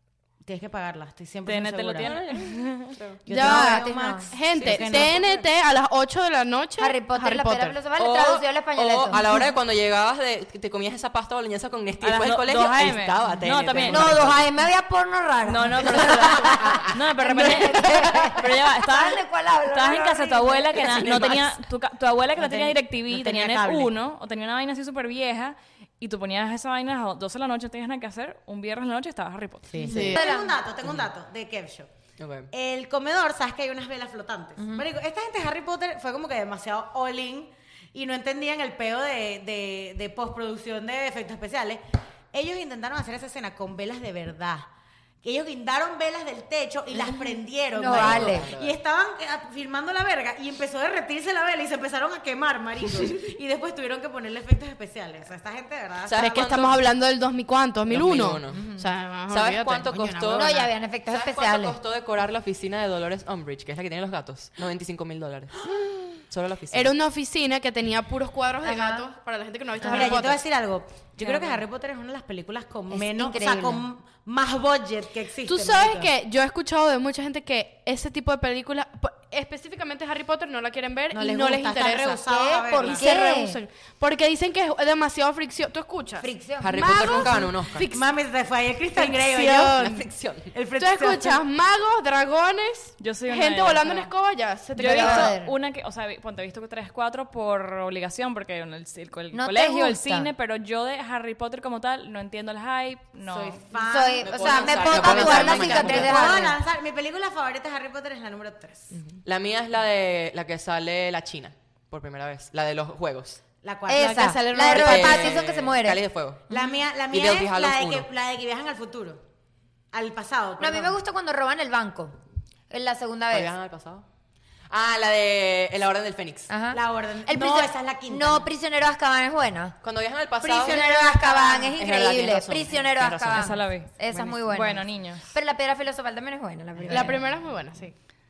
Tienes que pagarla, estoy siempre TNT lo segura. tiene. Yo Ya, gratis, tengo HBO Max. Gente, Sí, sí, no. TNT a las 8 de la noche. Harry Potter, la piedra filosofal, O- traducido al español. o eso. a la hora de cuando llegabas, de, te comías esa pasta boloñesa con Nestlé A las después del do- colegio, 2 AM. estaba No, TNT. también. No, dos AM había porno raro. No, no, pero. no, pero de repente- Pero ya va, estabas, ¿Sabes de cuál hablo? estabas en No, casa de tu horrible. abuela que na- no tenía. Tu, ca- tu abuela que no, No tenía tenía- DirecTV, no tenía tenía Net cable. 1 o tenía una vaina así súper vieja y tú ponías esa vaina a las 12 de la noche, no tenías nada que hacer, un viernes en la noche estabas Harry Potter. Sí. Tengo un dato, tengo un dato de Kev Show. Ok. El comedor, sabes que hay unas velas flotantes. Marico, esta gente de Harry Potter fue como que demasiado all in y no entendían el peo de, de- de postproducción de efectos especiales. Ellos intentaron hacer esa escena con velas de verdad. Que ellos guindaron velas del techo y las prendieron. No marico. vale. Y estaban eh, filmando la verga y empezó a derretirse la vela y se empezaron a quemar, marico. y después tuvieron que ponerle efectos especiales. O sea, esta gente de verdad. ¿Sabes Pero es que cuánto? estamos hablando del 2000 cuánto, 2001. 2001. O sea, más ¿Sabes olvídate. cuánto Coño, costó? una No, ya huevona. habían efectos ¿Sabes especiales. cuánto costó decorar la oficina de Dolores Umbridge, que es la que tiene los gatos? 95 mil dólares. Solo la oficina. Era una oficina que tenía puros cuadros de Ajá. gatos para la gente que no ha visto Mira, Harry yo te voy a Potter. decir algo. Yo creo que Harry Potter es una de las películas con Es menos, o increíble. sea, con más budget que existe. Tú sabes marica. que yo he escuchado de mucha gente que ese tipo de películas, po- específicamente Harry Potter, no la quieren ver No y les no les gusta, están interesa. rehusados a ¿Por verla. Y ¿Por se qué? rehusan. Porque dicen que es demasiado fricción. ¿Tú escuchas? Fricción. Harry Magos, Potter nunca ganó un Oscar. fic- Mami, se fue ahí el Christian Grey, Fricción. ¿oyó? La fricción. El Tú fricción. escuchas magos, dragones, Yo soy una de gente ellas, volando en ¿verdad? escoba, ya se te Yo he cayó. Joder. visto una que, o sea, vi- ponte, he visto tres, cuatro por obligación, porque en el, el co- el No te colegio, el gusta. cine, pero yo de Harry Potter como tal no entiendo el hype, no. Soy fan. Soy, o Me puedo sea, me lanzar, puedo me tatuar puedo lanzar, la mamá, cicatriz me de Te puedo Harry. lanzar- Mi película favorita de Harry Potter es la número 3. La mía es la de la que sale la China. por primera vez. La de los juegos. La cuarta. La que Esa, sale la de Robert Robert Eh, Pattinson que se muere. Cali de fuego. La mía, la Y mía Death es Hallows la de, 1. que, la de que viajan al futuro. Al pasado. No, a mí me perdón. gusta cuando roban el banco. En la segunda vez. ¿Habían al pasado? Ah, la de La Orden del Fénix. Ajá. La orden. El no, prisionero- esa es la quinta. No, Prisionero de Azkaban es buena. Cuando viajan al pasado. Prisionero de Azkaban es Es verdad, tienes increíble. razón, Prisionero de tienes razón. Azkaban. Esa la vi. Esa es muy buena. Bueno, niños. Pero la piedra filosofal también es buena. La primera. La primera es muy buena, sí.